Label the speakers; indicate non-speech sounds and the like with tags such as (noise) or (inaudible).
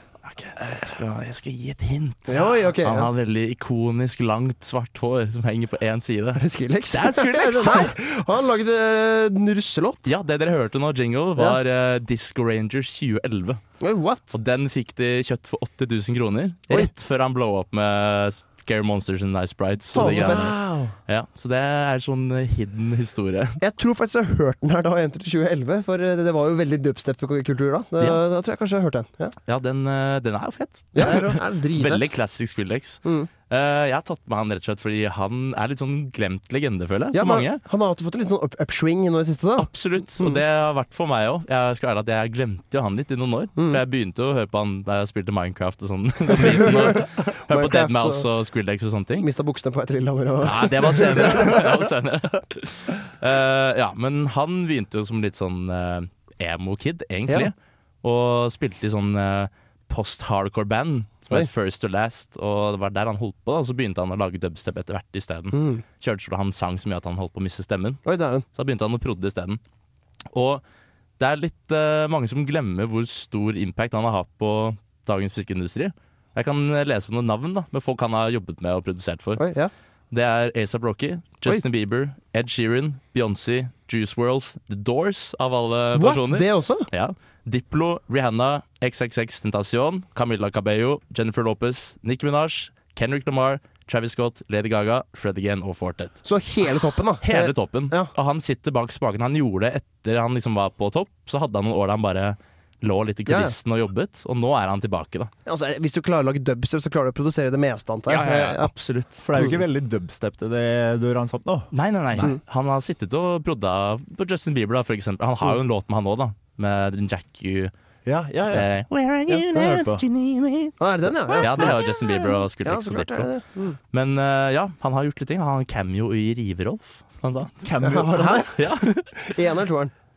Speaker 1: Ok, jeg skal, jeg skal gi et hint.
Speaker 2: Oi, ok.
Speaker 1: Han
Speaker 2: Ja.
Speaker 1: har veldig ikonisk langt, svart hår som henger på én (laughs) side.
Speaker 2: Er det (laughs) Skrillex?
Speaker 1: Det er
Speaker 2: (laughs)
Speaker 1: Skrillex.
Speaker 2: Nei, han laget eh, en russelåt.
Speaker 1: Ja, det dere hørte nå, jingle, var eh, Disco Rangers 2011.
Speaker 2: Oi, What?
Speaker 1: Og den fikk de kjøtt for 80 000 kroner.
Speaker 2: Oi.
Speaker 1: Rett før han blow up med Scare Monsters and Nice Brides.
Speaker 2: Faen,
Speaker 1: og de
Speaker 2: så
Speaker 1: greiene.
Speaker 2: fett.
Speaker 1: ja, så det er sånn eh, hidden historie. (laughs)
Speaker 2: Jeg tror faktisk jeg har hørt den her da jeg entrerte 2011, for eh, det var jo veldig dubstep-kultur da. Da,
Speaker 1: Ja.
Speaker 2: da tror jeg kanskje jeg har hørt den. Ja.
Speaker 1: Ja, den, eh, den er jo fett.
Speaker 2: Ja, det er dritfett.
Speaker 1: Veldig classic Skrillex.
Speaker 2: Mm.
Speaker 1: Eh, jeg har tatt med han rett og slett fordi han er litt sånn glemt legende, føler jeg.
Speaker 2: Ja,
Speaker 1: for
Speaker 2: men Mm.
Speaker 1: mange.
Speaker 2: Han har alltid fått en liten sånn up- upswing nå i det siste, da.
Speaker 1: Absolutt, og det har vært for meg òg. Jeg skal være at jeg glemte jo han litt i noen år.
Speaker 2: Mm.
Speaker 1: For jeg begynte å høre på han da jeg spilte Minecraft og sånn. (laughs) som liten, og Hørte på
Speaker 2: Minecraft
Speaker 1: Dead Mouse
Speaker 2: og-
Speaker 1: og Skrillex og sånne ting.
Speaker 2: Mista buksene på vei til Lillehammer
Speaker 1: (laughs)
Speaker 2: og
Speaker 1: Nei, det var senere. Det var senere. Eh, ja, men han begynte jo som litt sånn eh, emo-kid, egentlig. Og spilte i sånn eh, post-hardcore band som
Speaker 2: Oi.
Speaker 1: het First to Last. Og det var der han holdt på, da. og så begynte han å lage dubstep etter hvert isteden.
Speaker 2: Mm.
Speaker 1: Kjørte så han sang så mye at han holdt på å miste stemmen.
Speaker 2: Oi, dæven.
Speaker 1: Så da begynte han å prodde isteden. Og det er litt eh, mange som glemmer hvor stor impact han har hatt på dagens musikkindustri. Jeg kan eh, lese opp noen navn da, med folk han har jobbet med og produsert for.
Speaker 2: Oi, ja.
Speaker 1: Det er A$AP Rocky, Justin Bieber, Ed Sheeran, Beyoncé, Juice WRLDs, The Doors av alle
Speaker 2: What?
Speaker 1: personer.
Speaker 2: Det også?
Speaker 1: Ja. Diplo, Rihanna, XXX Tentacion, Camilla Cabello, Jennifer Lopez, Nicki Minaj, Kendrick Lamar, Travis Scott, Lady Gaga, Fred Again og Fortet.
Speaker 2: Så hele toppen, da.
Speaker 1: Hele
Speaker 2: Det-
Speaker 1: toppen.
Speaker 2: Eh, ja.
Speaker 1: Og han sitter bak spaken. Han gjorde det etter han liksom var på topp. Så hadde han noen år der han bare lå litt i
Speaker 2: Ja, ja.
Speaker 1: kulissen og jobbet, og nå er han tilbake, da.
Speaker 2: Altså, hvis du klarer å lage dubstep, så klarer du å produsere det meste, antar jeg.
Speaker 1: Absolutt.
Speaker 3: For det er jo ikke veldig dubstep til det du ranser opp nå.
Speaker 1: Nei, nei, nei. Han har sittet og prodda på Justin Bieber, da, for eksempel. Han har jo en låt med han òg, da. Med den Jack U.
Speaker 3: Ja, ja, ja.
Speaker 1: Eh,
Speaker 3: ja det har jeg hørt på.
Speaker 2: Å, Ah, er det den, ja?
Speaker 1: ja, det har jo Justin Bieber og skulle
Speaker 2: Ja,
Speaker 1: ikke
Speaker 2: så
Speaker 1: så
Speaker 2: klart
Speaker 1: blitt
Speaker 2: er
Speaker 1: på.
Speaker 2: det det. Mm.
Speaker 1: Men eh, ja, han har gjort litt ting. Han har en cameo i Riverolf, blant annet. (laughs)
Speaker 3: Cameo har han det.
Speaker 1: Ja.
Speaker 2: I en eller toeren?